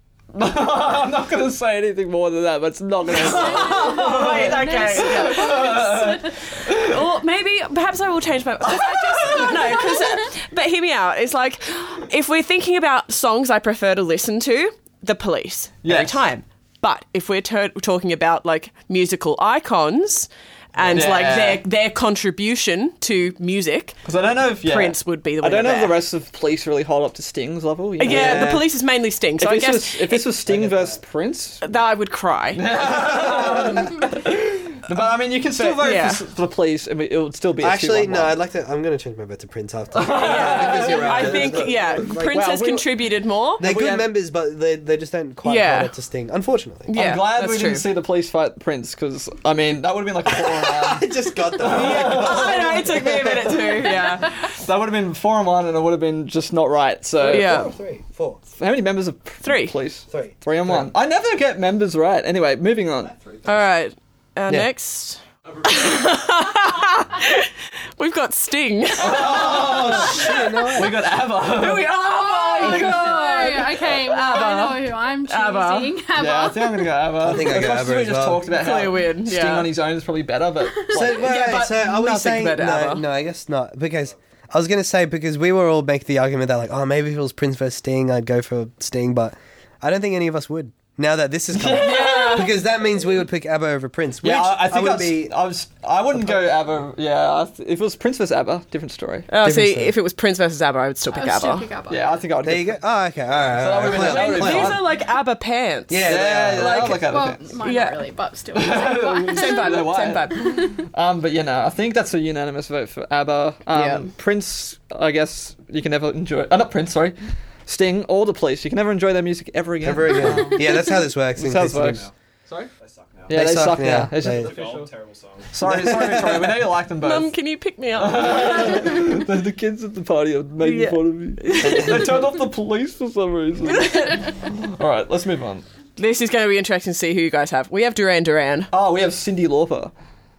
I'm not gonna say anything more than that, but it's not gonna. okay. or maybe perhaps I will change my. 'cause I just, no, 'cause, uh, but hear me out. It's like if we're thinking about songs I prefer to listen to, The Police every Yes. time. But if we're tur talking about like musical icons and like Yeah. their their contribution to music, Because I don't know if yeah. Prince would be the I don't know winner if the there. rest of police really hold up to Sting's level. You know? yeah, The Police is mainly Sting. So If I this, guess was, if this was Sting versus Prince, that I would cry. Um, but I mean, you can still vote yeah. for, s- for the police. I mean, it would still be a Actually, 2-1-1. no. I'd like to. I'm going to change my vote to Prince after. Because you're right. I think yeah, Prince wow, has we- contributed more. They're good have- members, but they, they just don't quite Yeah. hold up to Sting, unfortunately. yeah, I'm glad that's we true. didn't see the police fight Prince because I mean that would have been like a four on one. I just got the. I know it took me a minute too. Yeah. That would have been four on one, and it would have been just not right. So Yeah. Three, four, how many members of Three. police? three. Three on one. I never get members right. Anyway, moving on. All right. Our Yeah. next. We've got Sting. We got Ava. oh my Oh, okay, well, I know who I'm Abba. choosing. Yeah, I Abba. think I'm gonna go Ava. I think I go as Ava we as just well. talked about Clear how win, Sting yeah. on his own is probably better, but like, So, wait, Yeah, wait, but so are we nothing saying about no? ABBA. No, I guess not because I was gonna say because we were all make the argument that like oh maybe if it was Prince versus Sting I'd go for Sting, but I don't think any of us would. Now that this is coming, because that means we would pick ABBA over Prince. Which yeah, I, I think would I'd s- be. I was. I wouldn't go Ava. Yeah, I th- if it was Prince versus Ava, different story. Oh, see, Different set. if it was Prince versus ABBA, I would still pick I'll still ABBA. pick Abba. Yeah, I think I would. There go you go. Oh, okay. All right. all right, would've been- play on, that would've These been play on. fun. are like ABBA pants. Yeah, Yeah, they are. yeah, I like Ava Well, Prince. mine Yeah. not really, but still. Same vibe. know why. Same vibe. Um, but you know, I think that's a unanimous vote for ABBA. Um, Yeah. Prince, I guess you can never enjoy. Uh, not Prince, sorry. Sting or the Police. You can never enjoy their music ever again. Ever again. Yeah, that's how this works. in That's how this works. case you didn't know. Sorry. They suck now. Yeah, they, suck, now. It's They- just, Gold, terrible song. sorry, sorry, sorry. We know you like them Mum, both. can you pick me up? the, the kids at the party are making Yeah. fun of me. they turned off the police for some reason. All right, let's move on. this is going to be interesting to see who you guys have. We have Duran Duran. Oh, we have Cindy Lauper.